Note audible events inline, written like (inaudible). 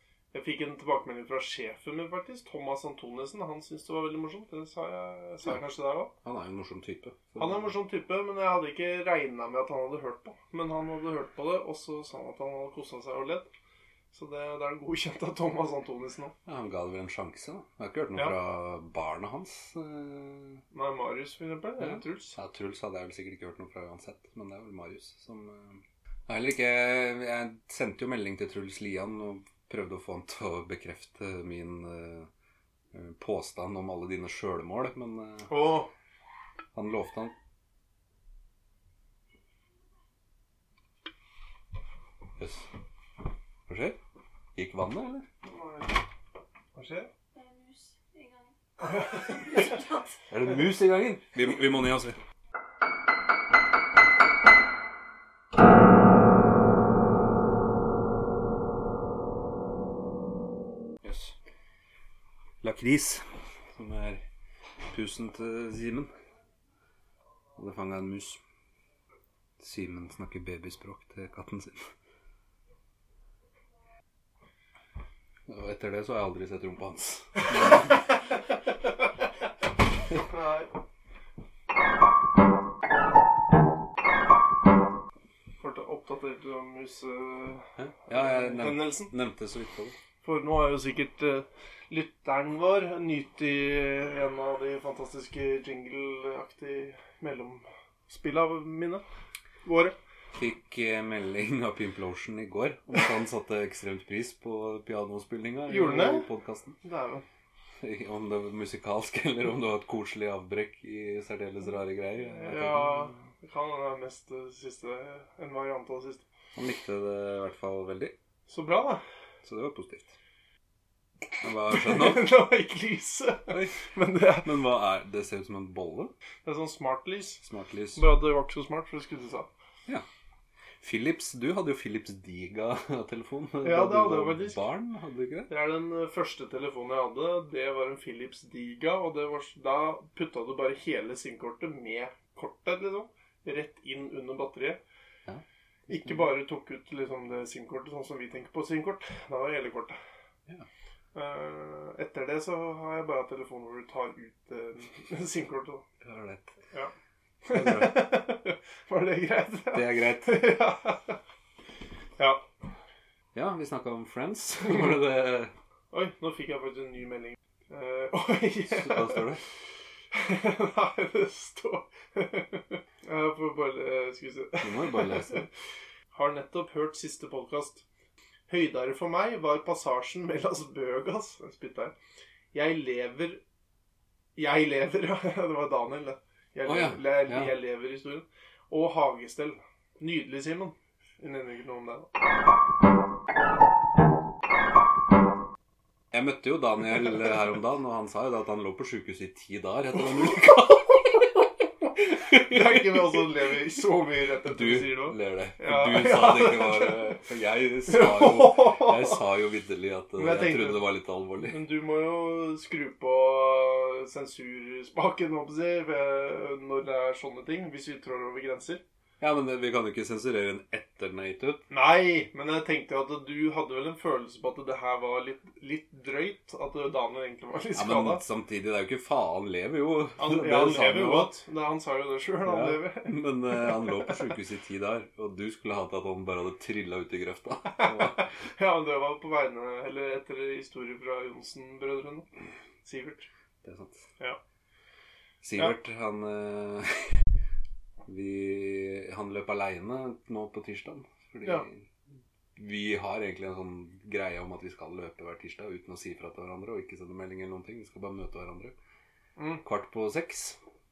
Jeg fikk en tilbakemelding fra sjefen min, faktisk. Thomas Antonissen. Han syntes det var veldig morsomt. Det sa jeg, sa jeg kanskje der òg. Han er jo en morsom type. Så- Han er en morsom type, men jeg hadde ikke regna med at han hadde hørt på. Men han hadde hørt på det, og så sa han at han hadde kosa seg og ledd. Så det, det er godkjent av Thomas Antonissen òg. Ja, han ga det vel en sjanse. da. Jeg har ikke hørt noe Ja. fra barna hans. eh. Nei, Marius, for eksempel. Eller Ja. Truls. Ja, Truls hadde jeg vel sikkert ikke hørt noe fra uansett, men det er vel Marius som eh, Jeg har heller ikke Jeg sendte jo melding til Truls Lian og prøvde å få han til å bekrefte min eh, eh, påstand om alle dine sjølmål, men eh, Å, han lovte han Jøss. Hva skjer? Gikk vannet, eller? nei. hva skjer? Det er mus i gangen. Er det en mus i gangen? Vi, vi må ned altså. og se. Jøss. Lakris, som er pusen til Simen. Hadde fanga en mus. Simen snakker babyspråk til katten sin. Og etter det så har jeg aldri sett rumpa hans. Nei. Ble oppdatert om Hæ? Ja, jeg nevnte, musehendelsen. nevnte så vidt på det. For nå er jo sikkert eh, lytteren vår nyt i en av de fantastiske jingle-aktige mellomspilla mine. Våre. Fikk eh, melding av Pimplotion i går om at han satte ekstremt pris på pianospillinga. i- Gjorde han det? i podcasten. (laughs) Dæven. Om det var musikalsk, eller om det var et koselig avbrekk i særdeles rare greier. jeg vet Ja, ikke. det kan være mest eh, siste, en variant av det siste. Han likte det i hvert fall veldig, Så bra, da. så det var positivt. Men hva er (laughs) skjønt nå? det var ikke lyset. Oi. Men det er, Men hva er Det ser ut som en bolle. det er sånn smart lys. Smartlys. Bare at det var ikke så smart, for det skudde seg av. Philips, du hadde jo Philips Diga-telefon Ja, det hadde du jeg var faktisk. barn, hadde du ikke det? Det er den eh, første telefonen jeg hadde. Det var en Philips Diga. Og det var, s- da putta du bare hele SIM-kortet med kortet, liksom. Rett inn under batteriet. Ja. Ikke bare tok ut liksom, det SIM-kortet, sånn som vi tenker på SIM-kort. Da var det hele kortet. Ja. Eh, etter det så har jeg bare telefoner hvor du tar ut eh, (laughs) SIM-kortet. da. Det var lett. Ja. Det er bra. (laughs) var det greit? Det er greit. ja. (laughs) ja. Ja, vi snakka om Friends. (laughs) Var det det Oi, nå fikk jeg faktisk en ny melding. Eh, (laughs) oi! Hva står det? (laughs) Nei, det står (laughs) Jeg får bare eh, Skal vi se. Du må jo bare lese. (laughs) Har nettopp hørt siste podkast. Høydere for meg var passasjen med Las Bøgas. Spytta jeg. Jeg lever Jeg lever, (laughs) ja. Det var Daniel, det. Jeg, Å, ja. lever- jeg, Ja. jeg lever historien. Og hagestell. Nydelig, Simen. Hun nevner ikke noe om det. da. Jeg møtte jo Daniel eh, her om dagen, og han sa jo da at han lå på sjukehuset i ti dager etter den uka. (laughs) Det er ikke vi også lever så mye rett etter Du du sier det òg. ler det. Ja. Du sa det ikke var eh, For jeg sa jo, jeg (laughs) sa jo vitterlig at Men eh, jeg jeg tenkte- trodde det var litt alvorlig. Men du må jo skru på sensurspaken, må jeg si, ved- når det er sånne ting. Hvis vi trår over grenser. Ja, men eh, vi kan jo ikke sensurere den etter den er gitt ut. Nei, men jeg tenkte at du hadde vel en følelse på at det her var litt, litt drøyt? At Daniel egentlig var litt Ja, Men (laughs) skada? samtidig, det er jo ikke faen lever jo. Han, Det ja, han sa han lever jo jo. godt. Det, han sa jo det sjøl, han Ja. lever. (laughs) Men eh, han lå på sjukehuset i ti dager, og du skulle hatt at han bare hadde trilla uti grøfta. (laughs) Og- Ja, men det var på vegne Eller etter historie fra Johnsen-brødrene. Sivert. Det er sant. Ja. Sivert, han eh, (laughs) vi, Han løp aleine nå på tirsdag. Fordi Ja. vi har egentlig en sånn greie om at vi skal løpe hver tirsdag uten å si fra til hverandre og ikke sende melding eller noen ting. Vi skal bare møte hverandre. Mm. Kvart på seks.